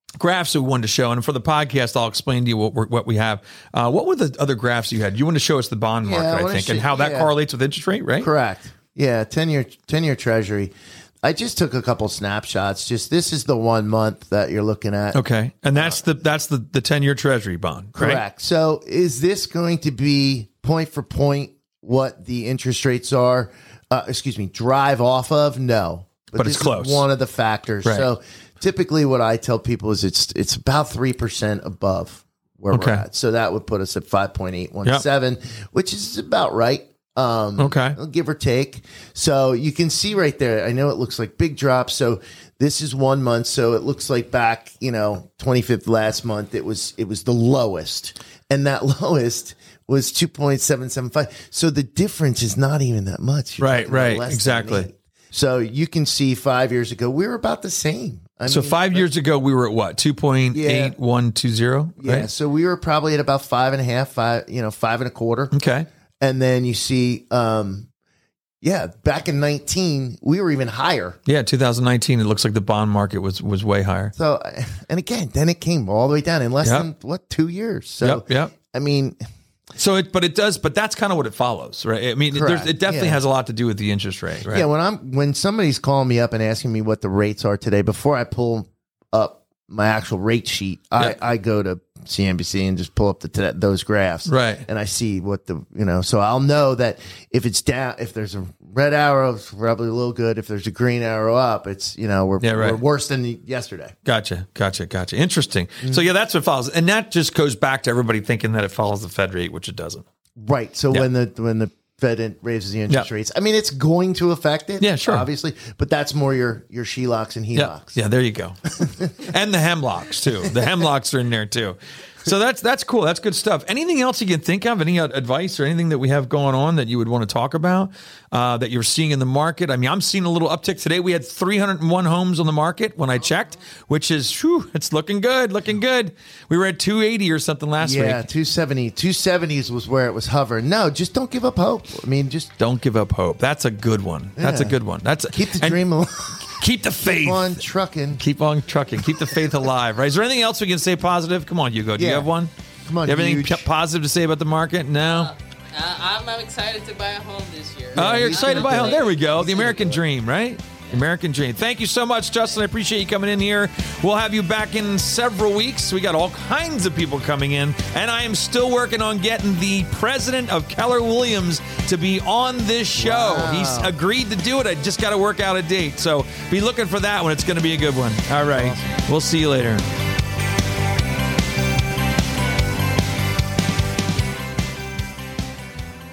graphs that we wanted to show, and for the podcast, I'll explain to you what we're, what we have. Uh, what were the other graphs you had? You want to show us the bond I market, I wanna think, show- and how that yeah. correlates with interest rate, right? Correct. Yeah, ten year ten year treasury. I just took a couple snapshots. Just this is the one month that you're looking at. Okay, and that's the that's the the ten year Treasury bond, right? Uh, Correct. So is this going to be point for point what the interest rates are? Uh, excuse me, drive off of? No, But it's this is close. one of the factors. Right. So typically, what I tell people is it's it's about three percent above where Okay. we're at. So that would put us at five point eight one seven, which is about right. Um, Okay. give or take. So you can see right there. I know it looks like big drop. So this is one month. So it looks like back, you know, 25th last month. It was it was the lowest, and that lowest was 2.775. So the difference is not even that much. You're Right, talking about right, less than exactly. eight. So you can see five years ago we were about the same. I So mean, five years ago, we were at what two point eight one two zero, yeah. right? So we were probably at about five and a half, five, you know, five and a quarter. Okay, and then you see um yeah back in 19 we were even higher yeah, 2019. It looks like the bond market was was way higher. so and again then it came all the way down in less Yep. than what two years so Yep, yep. i mean So it, but it does, but that's kind of what it follows, right? I mean, it, there's, Correct, it definitely yeah. has a lot to do with the interest rate, right? yeah when i'm when somebody's calling me up and asking me what the rates are today before i pull up my actual rate sheet Yep. i i go to cnbc and just pull up the t- those graphs Right. and i see what the you know so i'll know that if it's down if there's a red arrow it's probably a little good if there's a green arrow up it's you know we're, Yeah, right. we're worse than yesterday Gotcha, gotcha, gotcha. Interesting. So Mm. yeah, that's what follows, and that just goes back to everybody thinking that it follows the Fed rate, which it doesn't. Right. So Yeah. when the when the Fed in- raises the interest Yeah. rates, I mean it's going to affect it. Yeah, sure. obviously, but that's more your your Shelocks and HELOCs. Yeah, yeah. There you go, and the hemlocks too. The hemlocks are in there too. So that's that's cool. That's good stuff. Anything else you can think of? Any ad- advice or anything that we have going on that you would want to talk about uh, that you're seeing in the market? I mean, I'm seeing a little uptick today. We had 301 homes on the market Oh. when I checked, which is whew, it's looking good, looking good. We were at 280 or something last Yeah, week. 270. 270s was where it was hovering. No, just don't give up hope. I mean, just Don't give up hope. That's a good one. That's a Yeah. good one. That's a- keep the and- dream alive. Keep the faith. Keep on trucking. Keep on trucking. Keep the faith alive. Right? Is there anything else we can say positive? Come on, Hugo. Do you Yeah. have one? Come on, You have anything huge. p- positive to say about the market? No. Uh, I'm, I'm excited to buy a home this year. Oh, you're I'm excited about home. not- There we go. The American dream, right? The American dream. Thank you so much, Justin. I appreciate you coming in here. We'll have you back in several weeks. We got all kinds of people coming in, and I am still working on getting the president of Keller Williams to be on this show. He's agreed to do it. I just got to work out a date. So be looking for that one. It's going to be a good one. All right. We'll see you later.